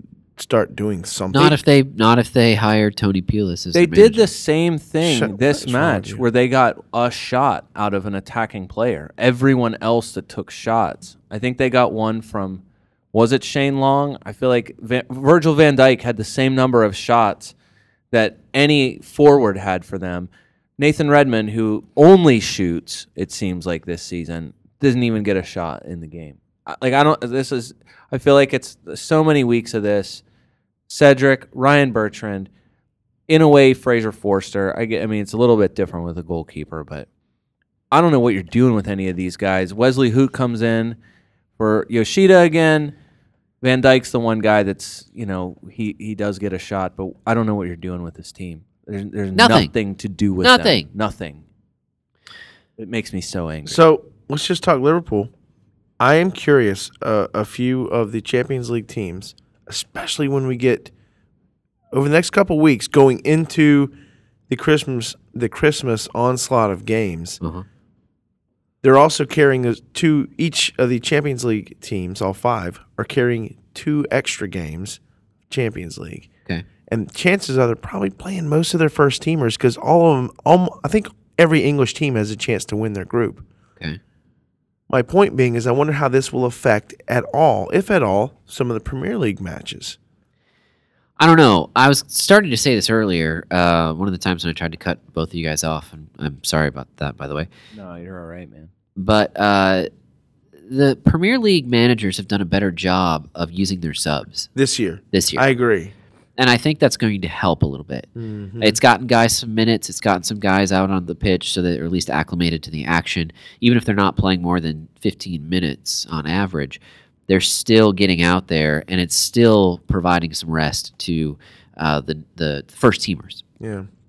start doing something. Not if they not if they hired Tony Pulis as They their did manager. the same thing Shut- this what's wrong with match you? where they got a shot out of an attacking player. Everyone else that took shots, I think they got one from. Was it Shane Long? I feel like Van, Virgil Van Dyke had the same number of shots that any forward had for them. Nathan Redmond, who only shoots, it seems like this season, doesn't even get a shot in the game. I- Like I don't. This is. I feel like it's so many weeks of this. Cedric, Ryan Bertrand, in a way, Fraser Forster. I get. I mean, it's a little bit different with a goalkeeper, but I don't know what you're doing with any of these guys. Wesley Hoot comes in for Yoshida again. Van Dyke's the one guy that's you know he he does get a shot, but I don't know what you're doing with this team. There's there's Nothing. nothing, to do with them. Nothing. Nothing. It makes me so angry. So let's just talk Liverpool. I am curious. Uh, a few of the Champions League teams, especially when we get over the next couple weeks going into the Christmas the Christmas onslaught of games. Uh-huh. They're also carrying those two. Each of the Champions League teams, all five, are carrying two extra games, Champions League, Okay. and chances are they're probably playing most of their first teamers because all of them. I think every English team has a chance to win their group. Okay. My point being is, I wonder how this will affect at all, if at all, some of the Premier League matches. I don't know. I was starting to say this earlier. Uh, one of the times when I tried to cut both of you guys off, and I'm sorry about that, by the way. no, you're all right, man. But uh, the Premier League managers have done a better job of using their subs this year. this year, I agree. and I think that's going to help a little bit. It's gotten guys some minutes. It's gotten some guys out on the pitch so that they're at least acclimated to the action. Even if they're not playing more than 15 minutes on average, they're still getting out there, and it's still providing some rest to uh, the the first teamers. Yeah.